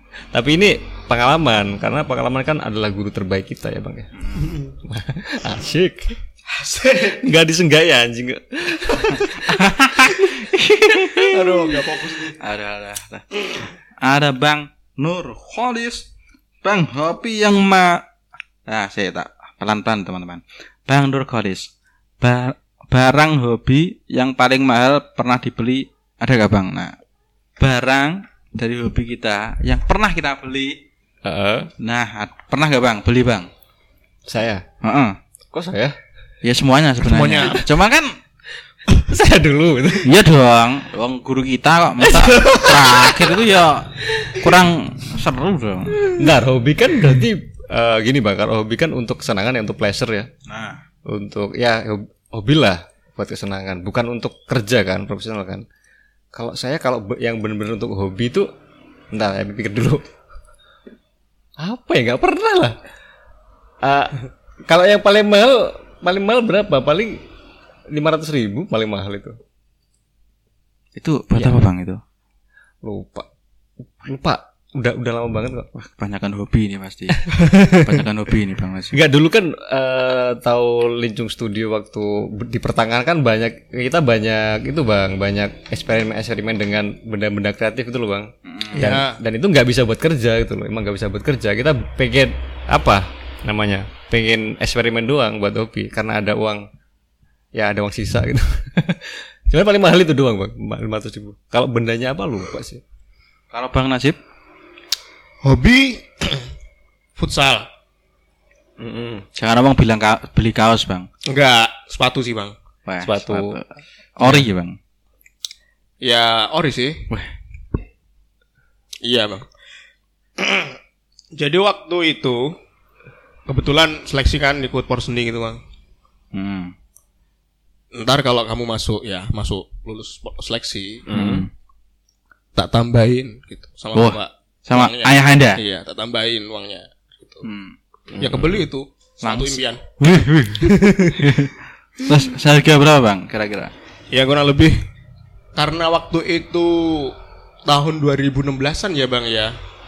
Tapi ini pengalaman karena pengalaman kan adalah guru terbaik kita ya, Bang ya. Asik. Asik. Enggak disenggaya anjing. Aduh, nggak fokus nih. Ada, ada, ada. Ada Bang Nur Kholis Bang, hobi yang ma Nah, saya tak pelan-pelan teman-teman. Bang Nurkolis, ba- barang hobi yang paling mahal pernah dibeli ada gak bang? Nah, barang dari hobi kita yang pernah kita beli. Heeh. Nah, pernah gak bang? Beli bang? saya. Heeh. Kok saya? Ya semuanya sebenarnya. Cuma kan saya dulu itu. Iya dong, wong guru kita kok masa terakhir itu ya kurang seru dong. Nah, hobi kan berarti eh, gini Bang, kalau hobi kan untuk kesenangan ya, untuk pleasure ya. Nah, Untuk ya hob- hobi lah buat kesenangan, bukan untuk kerja kan, profesional kan. Kalau saya kalau yang benar-benar untuk hobi itu entar saya pikir dulu. Apa ya nggak pernah lah. Ah, kalau yang paling mahal paling mahal berapa? Paling 500 ribu paling mahal itu. itu buat apa bang itu? Lupa. Lupa. Udah udah lama banget kok. Wah, kebanyakan hobi ini pasti. kebanyakan hobi ini bang Nasib. Enggak dulu kan eh, tahu Lincung Studio waktu di pertengahan kan banyak kita banyak itu bang banyak eksperimen-eksperimen dengan benda-benda kreatif itu loh bang dan, Ya. dan itu nggak bisa buat kerja gitu loh emang nggak bisa buat kerja kita pengen apa namanya pengen eksperimen doang buat hobi karena ada uang ya ada uang sisa gitu Cuma paling mahal itu doang bang lima ratus ribu kalau bendanya apa lupa sih Kalau bang Nasib, Hobi futsal. jangan abang bilang ka- beli kaos bang. Enggak, sepatu sih, Bang. Wah, Sepatu. Ori ya bang. Ya, ori sih. Wah, Iya, Bang. Jadi waktu itu kebetulan seleksi kan ikut porseni gitu, Bang. hmm. Ntar kalau kamu masuk ya, masuk lulus seleksi, Hmm. tak tambahin gitu sama Wah, Bapak. Sama Uangnya. ayah anda. Iya, tak tambahin uangnya gitu. Hmm. Ya kebeli itu. Satu Langs- impian. Terus harga berapa bang kira-kira? Ya kurang lebih karena waktu itu tahun 2016-an ya Bang ya.